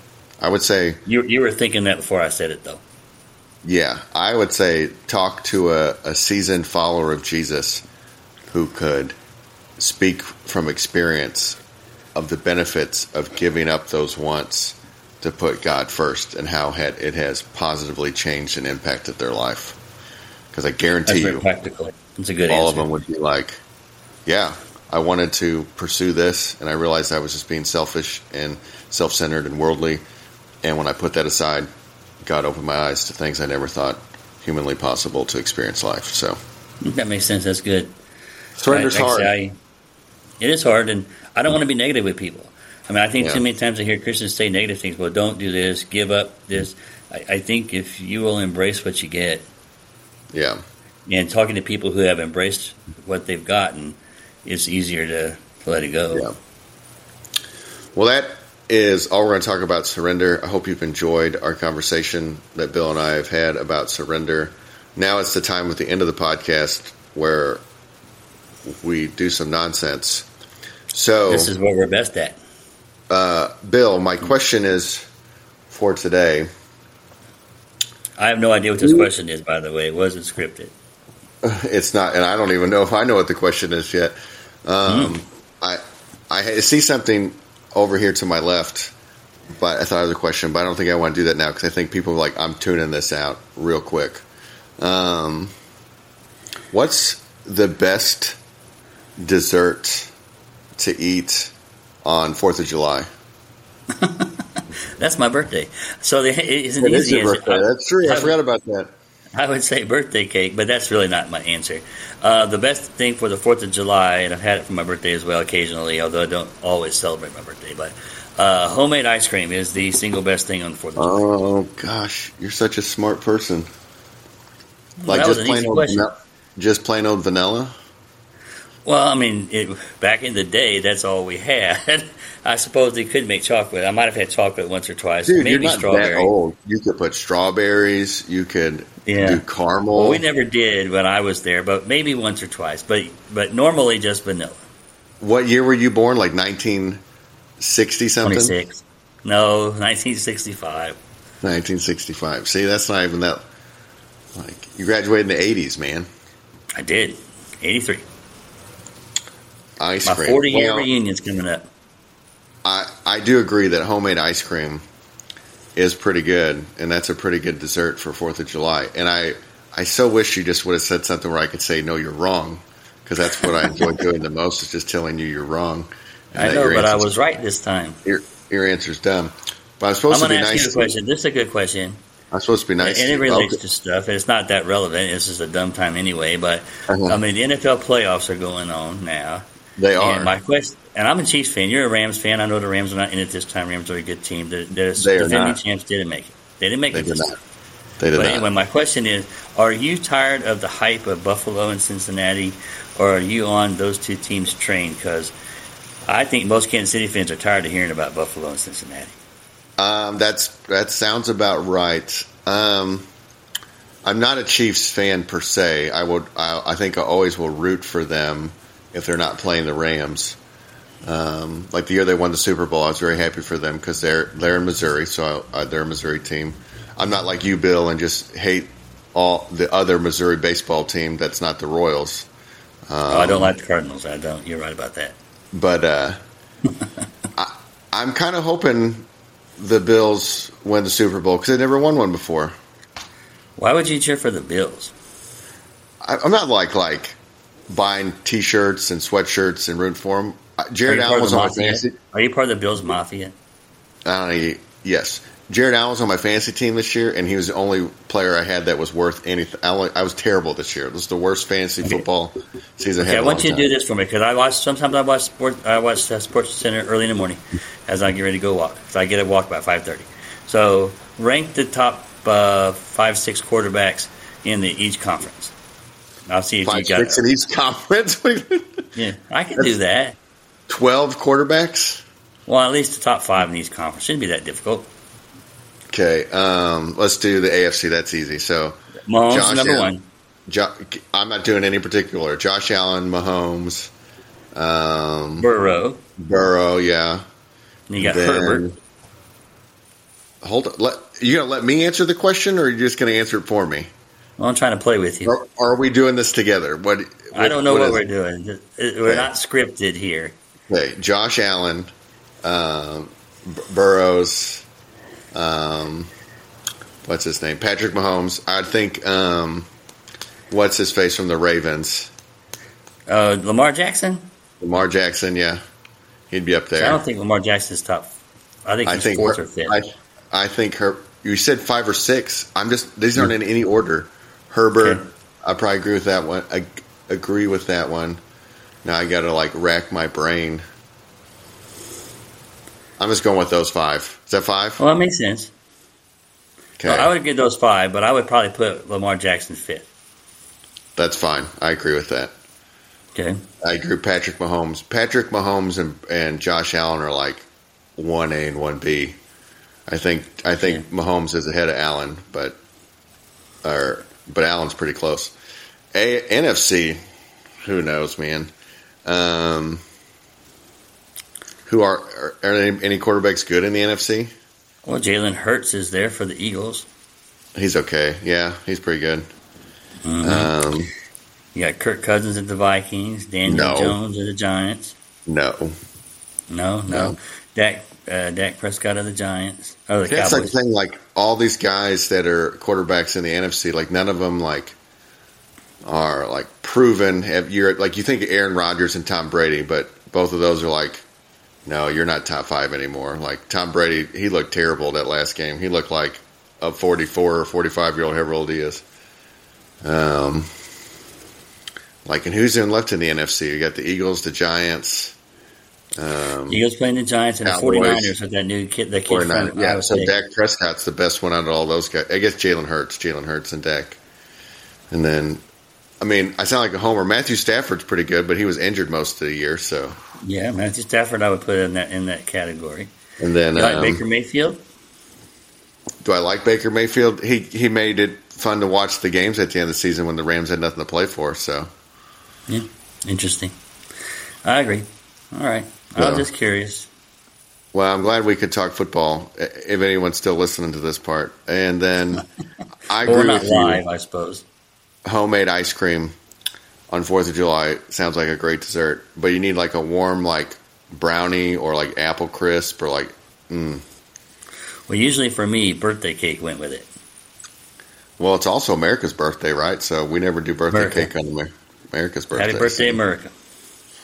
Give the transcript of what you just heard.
I would say you you were thinking that before I said it, though. Yeah, I would say talk to a, a seasoned follower of Jesus who could speak from experience of the benefits of giving up those wants to put God first and how it has positively changed and impacted their life. Because I guarantee you, practically, it's a good. All answer. of them would be like, "Yeah, I wanted to pursue this, and I realized I was just being selfish and self-centered and worldly. And when I put that aside, God opened my eyes to things I never thought humanly possible to experience life." So that makes sense. That's good. Surrender's right, hard. It is hard, and I don't want to be negative with people. I mean, I think yeah. too many times I hear Christians say negative things. Well, don't do this. Give up this. I, I think if you will embrace what you get, yeah, and talking to people who have embraced what they've gotten, it's easier to let it go. Yeah. Well, that is all we're going to talk about surrender. I hope you've enjoyed our conversation that Bill and I have had about surrender. Now it's the time at the end of the podcast where we do some nonsense. So this is what we're best at. Uh, Bill, my question is for today. I have no idea what this question is, by the way. It wasn't scripted. It's not, and I don't even know if I know what the question is yet. Um, mm. I I see something over here to my left, but I thought it was a question, but I don't think I want to do that now because I think people are like, I'm tuning this out real quick. Um, what's the best dessert to eat on Fourth of July? That's my birthday. So the, it's an it easy is your birthday. That's true. I, I forgot about that. I would say birthday cake, but that's really not my answer. Uh, the best thing for the Fourth of July, and I've had it for my birthday as well occasionally, although I don't always celebrate my birthday, but uh, homemade ice cream is the single best thing on the Fourth of July. Oh gosh, you're such a smart person. Like well, just plain old, vanilla, just plain old vanilla. Well, I mean, it, back in the day, that's all we had. I suppose they could make chocolate. I might have had chocolate once or twice. Dude, maybe you're not strawberry. that old. You could put strawberries. You could yeah. do caramel. Well, we never did when I was there, but maybe once or twice. But but normally just vanilla. What year were you born? Like 1960 something? 26. No, 1965. 1965. See, that's not even that. Like you graduated in the 80s, man. I did. 83 ice My cream. My 40 year well, reunion's coming up. I, I do agree that homemade ice cream is pretty good, and that's a pretty good dessert for Fourth of July. And I, I so wish you just would have said something where I could say, "No, you're wrong," because that's what I enjoy doing the most is just telling you you're wrong. I know, but I was right this time. Your your answer's dumb. But I'm supposed I'm to be nice. You a question. This is a good question. I'm supposed to be nice, and, it relates to stuff. It's not that relevant. It's just a dumb time anyway. But uh-huh. I mean, the NFL playoffs are going on now, they are. And my question, and I'm a Chiefs fan. You're a Rams fan. I know the Rams are not in it this time. Rams are a good team. The, the they defending champs didn't make it. They didn't make they it this not. They did But not. anyway, my question is: Are you tired of the hype of Buffalo and Cincinnati, or are you on those two teams' train? Because I think most Kansas City fans are tired of hearing about Buffalo and Cincinnati. Um, that's that sounds about right. Um, I'm not a Chiefs fan per se. I would. I, I think I always will root for them if they're not playing the Rams. Um, like the year they won the Super Bowl, I was very happy for them because they're they're in Missouri, so I, they're a Missouri team. I'm not like you, Bill, and just hate all the other Missouri baseball team that's not the Royals. oh, I don't like the Cardinals. I don't. You're right about that. But uh, I, I'm kind of hoping the Bills win the Super Bowl because they never won one before. Why would you cheer for the Bills? I, I'm not like like buying T-shirts and sweatshirts and rooting for them. Jared Are you Allen was on my fantasy. Are you part of the Bills Mafia? I. Yes, Jared Allen was on my fantasy team this year, and he was the only player I had that was worth anything. I, I was terrible this year. This was the worst fantasy Okay. football season I Okay, had. I in want you to do this for me because I watch. Sometimes I watch sport. I watch uh, Sports Center early in the morning as I get ready to go walk. So I get a walk by five thirty. So rank the top uh, five, six quarterbacks in the each conference. I'll see if Five, you got. six in each conference. Yeah, I can do that. Twelve quarterbacks. Well, at least the top five in each conference shouldn't be that difficult. Okay, um, let's do the AFC. That's easy. So, Mahomes Josh number Allen. one. Jo- I'm not doing any particular. Josh Allen, Mahomes, um, Burrow. Burrow. Yeah. And you got Then- Herbert. Hold on. Let, you gonna let me answer the question, or are you just gonna answer it for me? Well, I'm trying to play with you. Or are we doing this together? What? I don't know what we're it? doing. We're Okay. not scripted here. Okay, Josh Allen, um, Burrows, um, what's his name? Patrick Mahomes. I think. Um, what's his face from the Ravens? Uh, Lamar Jackson. Lamar Jackson. Yeah, he'd be up there. I don't think Lamar Jackson's top. I think I he's think fourth or fifth. I, I think her. You said five or six. I'm just. These aren't in any order. Herbert. Okay. I probably agree with that one. I agree with that one. Now I got to like rack my brain. I'm just going with those five. Is that five? well, that makes sense. Okay, Well, I would give those five, but I would probably put Lamar Jackson fifth. that's fine. I agree with that. Okay. I agree. with Patrick Mahomes, Patrick Mahomes, and and Josh Allen are like one A and one B. I think I think Mahomes is ahead of Allen, but or but Allen's pretty close. A NFC, who knows, man. Um, who are are, are any, any quarterbacks good in the NFC? Well, Jalen Hurts is there for the Eagles. He's okay. Yeah, he's pretty good. Mhm. Um, you got Kirk Cousins at the Vikings, Daniel No. Jones at the Giants. no, No, no. No. Dak, uh, Dak Prescott of the Giants. Oh, the That's like Cowboys. thing. Like all these guys that are quarterbacks in the NFC, like none of them like are like proven. Have you're like you think Aaron Rodgers and Tom Brady, but both of those are like, no, you're not top five anymore. Like Tom Brady, he looked terrible that last game. He looked like a 44 or 45 year old, however old he is. Um, like and who's in left in the NFC? You got the Eagles, the Giants. Um, Eagles playing the Giants and the Cowboys. 49ers with that new kid, the kid 49. from Yeah, Iowa so State. Dak Prescott's the best one out of all those guys. I guess Jalen Hurts, Jalen Hurts, and Dak. And then, I mean, I sound like a homer. Matthew Stafford's pretty good, but he was injured most of the year. So, Yeah, Matthew Stafford, I would put in that in that category. and then, You like um, Baker Mayfield? do I like Baker Mayfield? He he made it fun to watch the games at the end of the season when the Rams had nothing to play for. So, yeah, Interesting. I agree. All right. I was just curious. well, I'm glad we could talk football. If anyone's still listening to this part, and then I agree not with you. live, I suppose. homemade ice cream on Fourth of July sounds like a great dessert, but you need like a warm like brownie or like apple crisp or like mm. Well, usually for me, birthday cake went with it. well, it's also America's birthday, right? So we never do birthday America. cake on America's birthday. Happy birthday, so- America.